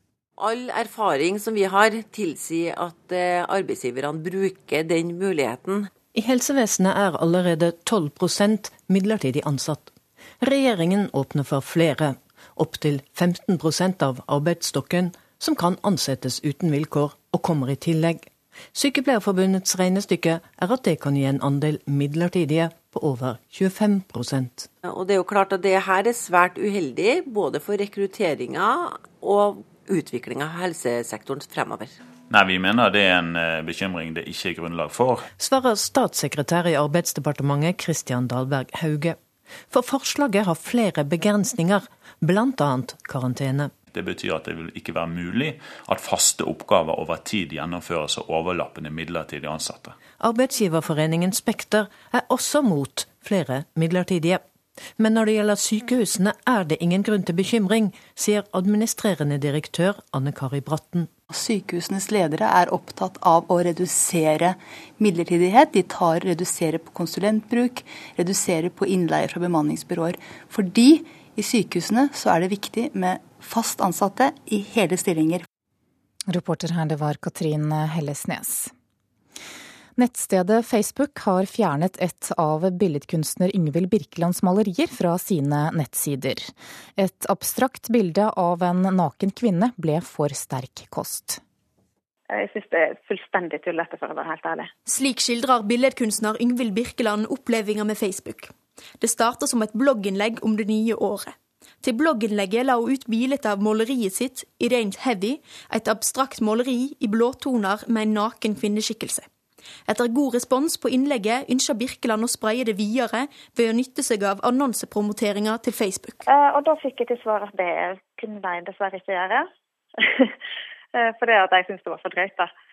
All erfaring som vi har, tilsier at eh, arbeidsgiverne bruker den muligheten. I helsevesenet er allerede 12% midlertidig ansatt. Regjeringen åpner for flere, opptil 15% av arbeidsstokken, som kan ansettes uten vilkår og kommer i tillegg. Sykepleierforbundets regnestykke er at det kan gi en andel midlertidige på over 25% Og Det er jo klart at det her er svært uheldig, både for rekrutteringa og utviklinga av helsesektoren fremover. Nei, Vi mener det er en eh, bekymring det ikke er grunnlag for. Svarer statssekretær i Arbeidsdepartementet Christian Dahlberg Hauge. For forslaget har flere begrensninger, bl.a. karantene. Det betyr at det vil ikke være mulig at faste oppgaver over tid gjennomføres av overlappende midlertidig ansatte. Arbeidsgiverforeningen Spekter er også mot flere midlertidige. Men når det gjelder sykehusene er det ingen grunn til bekymring, sier administrerende direktør Anne Kari Bratten. Sykehusenes ledere er opptatt av å redusere midlertidighet. De tar reduserer på konsulentbruk, reduserer på innleie fra bemanningsbyråer. Fordi i sykehusene så er det viktig med fast ansatte i hele stillinger. Reporter her, det var Katrin Hellesnes. Nettstedet Facebook har fjernet et av billedkunstner Yngvild Birkelands malerier fra sine nettsider. Et abstrakt bilde av en naken kvinne ble for sterk kost. Jeg syns det er fullstendig tullete, for å være helt ærlig. Slik skildrer billedkunstner Yngvild Birkeland opplevelsen med Facebook. Det starter som et blogginnlegg om det nye året. Til blogginnlegget la hun ut bilde av maleriet sitt, i rent Heavy, et abstrakt maleri i blåtoner med en naken kvinneskikkelse. Etter god respons på innlegget ønsker Birkeland å spreie det videre ved å nytte seg av annonsepromoteringa til Facebook. Eh, og da fikk jeg til svar at det kunne de dessverre ikke gjøre. Eh, fordi at jeg syntes det var for drøyt.